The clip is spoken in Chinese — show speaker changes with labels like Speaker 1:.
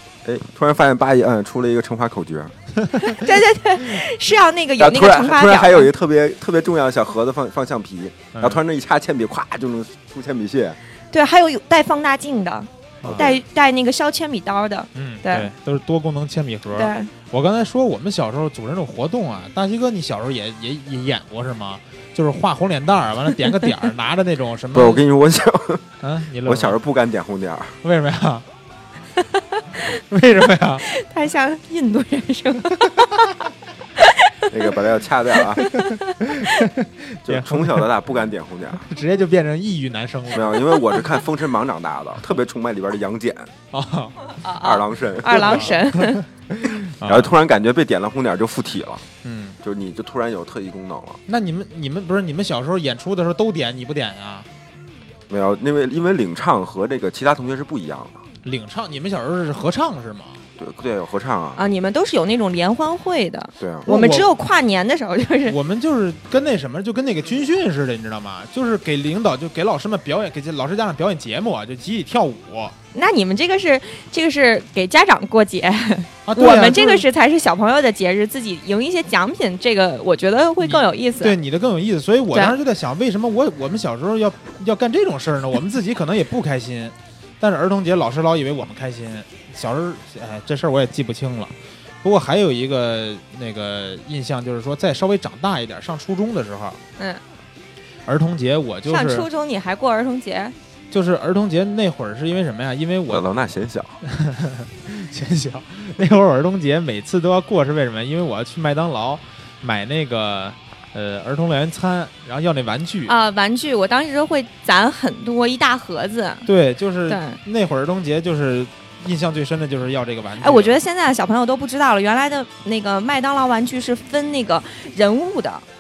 Speaker 1: 哎，突然发现八一摁出了一个乘法口诀，
Speaker 2: 对对对，是要那个有
Speaker 1: 然后突
Speaker 2: 那个
Speaker 1: 然
Speaker 2: 乘法
Speaker 1: 突然
Speaker 2: 表的，
Speaker 1: 还有一个特别特别重要的小盒子放放橡皮，然
Speaker 3: 嗯
Speaker 1: 后突然那一插铅笔，咵就能出铅笔屑。
Speaker 2: 对，还有有带放大镜的，
Speaker 3: 嗯
Speaker 2: 带带那个削铅笔刀的，
Speaker 3: 嗯
Speaker 2: 对
Speaker 3: 对，都是多功能铅笔盒。
Speaker 2: 对，
Speaker 3: 我刚才说我们小时候组织那种活动啊，大西哥，你小时候也也也演过是吗？就是画红脸蛋儿，完了点个点儿，拿着那种什么？
Speaker 1: 不是，我跟你说，我小
Speaker 3: 嗯，你乐
Speaker 1: 我小时候
Speaker 3: 候
Speaker 1: 不敢点红点儿，
Speaker 3: 为什么 呀？为什么呀？
Speaker 2: 太像印度人是吧？
Speaker 1: 那个把它要掐掉 啊。就
Speaker 3: 点红
Speaker 1: 从小到大不敢点红点儿，
Speaker 3: 直接就变成抑郁男生
Speaker 1: 没有，
Speaker 3: 了
Speaker 1: 因为我是看《风尘榜》长大的，特别崇拜里边的杨戬、
Speaker 3: 啊！
Speaker 1: 二郎神，
Speaker 2: 二郎神，
Speaker 1: 然后突然感觉被点了红点儿就附体了，
Speaker 3: 哦嗯，
Speaker 1: 就你就突然有特异功能了。
Speaker 3: 那你们你们不是你们小时候演出的时候都点你不点呀？
Speaker 1: 没有，因为因为领唱和这个其他同学是不一样的，
Speaker 3: 领唱，你们小时候是合唱是吗？
Speaker 1: 对对，有合唱啊，
Speaker 2: 啊，你们都是有那种联欢会的，
Speaker 1: 对啊，
Speaker 3: 我
Speaker 2: 我们只有跨年的时候就是
Speaker 3: 我们就是跟那什么，就跟那个军训似的，你知道吗？就是给领导就给老师们表演，给这老师家长表演节目啊，就集体跳舞
Speaker 2: 那你们这个是这个是给家长过节，
Speaker 3: 啊。对啊
Speaker 2: 我们这
Speaker 3: 就是
Speaker 2: 个是才是小朋友的节日，自己赢一些奖品，这个我觉得会更有意思。
Speaker 3: 对你的更有意思。所以我
Speaker 2: 对
Speaker 3: 当时就在想，为什么我我们小时候要要干这种事儿呢？我们自己可能也不开心，但是儿童节老师老以为我们开心。小时候，哎，这事儿我也记不清了。不过还有一个那个印象就是说，再稍微长大一点，上初中的时候，
Speaker 2: 嗯，
Speaker 3: 儿童节我就
Speaker 2: 上
Speaker 3: 是
Speaker 2: 初中你还过儿童节，
Speaker 3: 就是儿童节那会儿是因为什么呀？因为
Speaker 1: 我
Speaker 3: 我
Speaker 1: 老衲显小，
Speaker 3: 先 小，那会儿儿童节每次都要过，是为什么？因为我要去麦当劳买那个呃儿童乐园餐，然后要那玩具
Speaker 2: 啊、玩具，我当时会攒很多一大盒子。
Speaker 3: 对，就是
Speaker 2: 对，
Speaker 3: 那会儿儿童节就是印象最深的就是要这个玩具。
Speaker 2: 哎，我觉得现在小朋友都不知道了，原来的那个麦当劳玩具是分那个人物的。